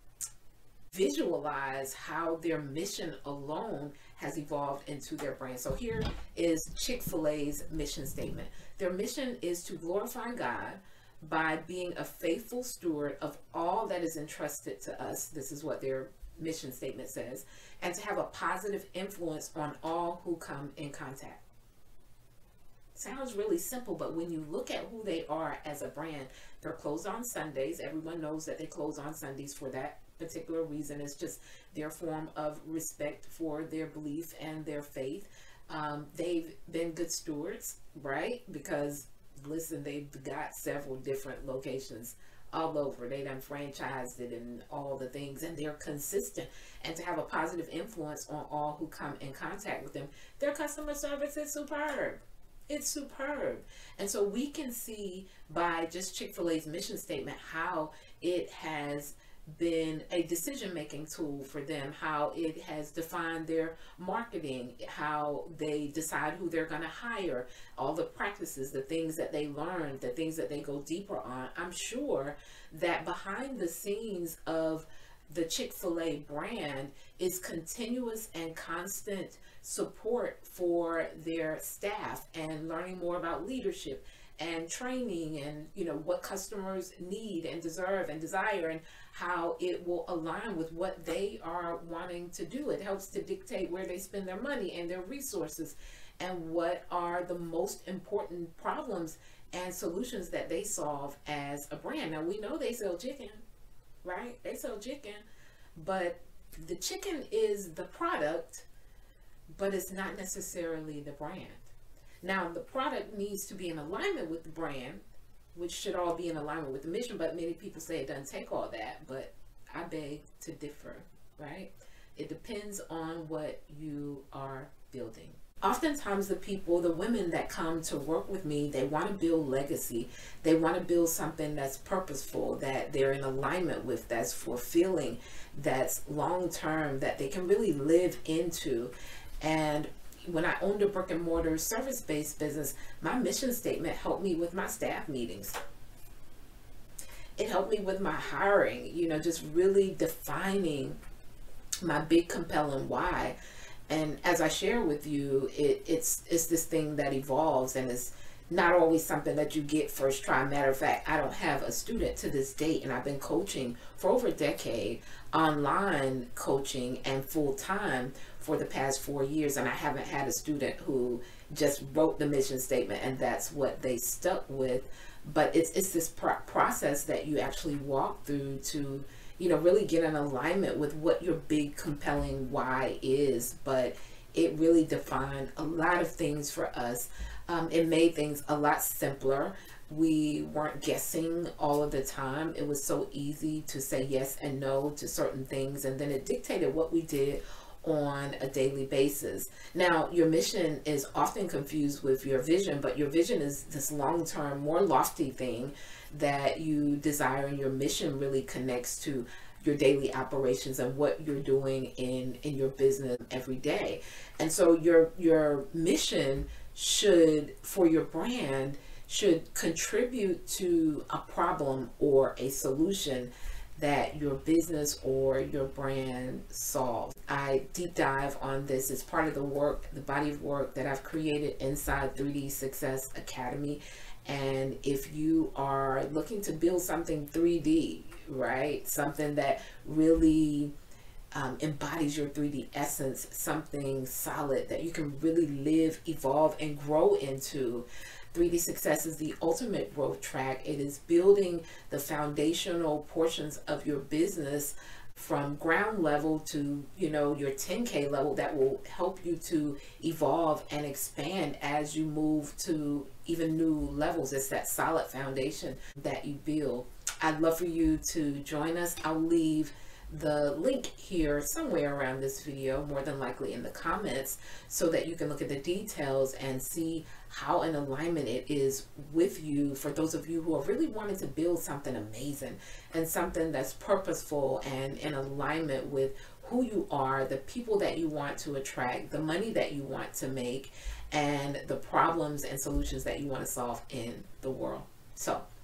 visualize how their mission alone has evolved into their brand. So here is Chick-fil-A's mission statement. Their mission is to glorify God by being a faithful steward of all that is entrusted to us. This is what their mission statement says, and to have a positive influence on all who come in contact. Sounds really simple, but when you look at who they are as a brand, they're closed on Sundays. Everyone knows that they close on Sundays for that particular reason. It's just their form of respect for their belief and their faith. Um, they've been good stewards, right? Because listen, they've got several different locations all over. They done franchised it and all the things, and they're consistent. And to have a positive influence on all who come in contact with them, their customer service is superb. It's superb. And so we can see by just Chick fil A's mission statement how it has been a decision making tool for them, how it has defined their marketing, how they decide who they're going to hire, all the practices, the things that they learn, the things that they go deeper on. I'm sure that behind the scenes of the Chick fil A brand is continuous and constant support for their staff and learning more about leadership and training and you know what customers need and deserve and desire and how it will align with what they are wanting to do. It helps to dictate where they spend their money and their resources and what are the most important problems and solutions that they solve as a brand. Now we know they sell chicken right? They sell chicken but the chicken is the product but it's not necessarily the brand. Now, the product needs to be in alignment with the brand, which should all be in alignment with the mission, but many people say it doesn't take all that, but I beg to differ, right? It depends on what you are building. Oftentimes, the people, the women that come to work with me, they want to build legacy. They want to build something that's purposeful, that they're in alignment with, that's fulfilling, that's long term, that they can really live into. And when I owned a brick and mortar service based business, my mission statement helped me with my staff meetings. It helped me with my hiring, you know, just really defining my big compelling why. And as I share with you, it, it's it's this thing that evolves and is not always something that you get first try. Matter of fact, I don't have a student to this date, and I've been coaching for over a decade, online coaching and full time for the past four years, and I haven't had a student who just wrote the mission statement and that's what they stuck with. But it's it's this pro- process that you actually walk through to, you know, really get in alignment with what your big compelling why is. But it really defined a lot of things for us. Um, it made things a lot simpler. We weren't guessing all of the time. It was so easy to say yes and no to certain things, and then it dictated what we did on a daily basis. Now, your mission is often confused with your vision, but your vision is this long term, more lofty thing that you desire, and your mission really connects to your daily operations and what you're doing in in your business every day. And so your your mission should for your brand should contribute to a problem or a solution that your business or your brand solves. I deep dive on this as part of the work, the body of work that I've created inside 3D Success Academy. And if you are looking to build something 3D, right, something that really um, embodies your 3D essence, something solid that you can really live, evolve, and grow into, 3D Success is the ultimate growth track. It is building the foundational portions of your business from ground level to you know your 10k level that will help you to evolve and expand as you move to even new levels. It's that solid foundation that you build. I'd love for you to join us. I'll leave the link here somewhere around this video, more than likely in the comments, so that you can look at the details and see how in alignment it is with you for those of you who are really wanting to build something amazing and something that's purposeful and in alignment with who you are, the people that you want to attract, the money that you want to make, and the problems and solutions that you want to solve in the world. So,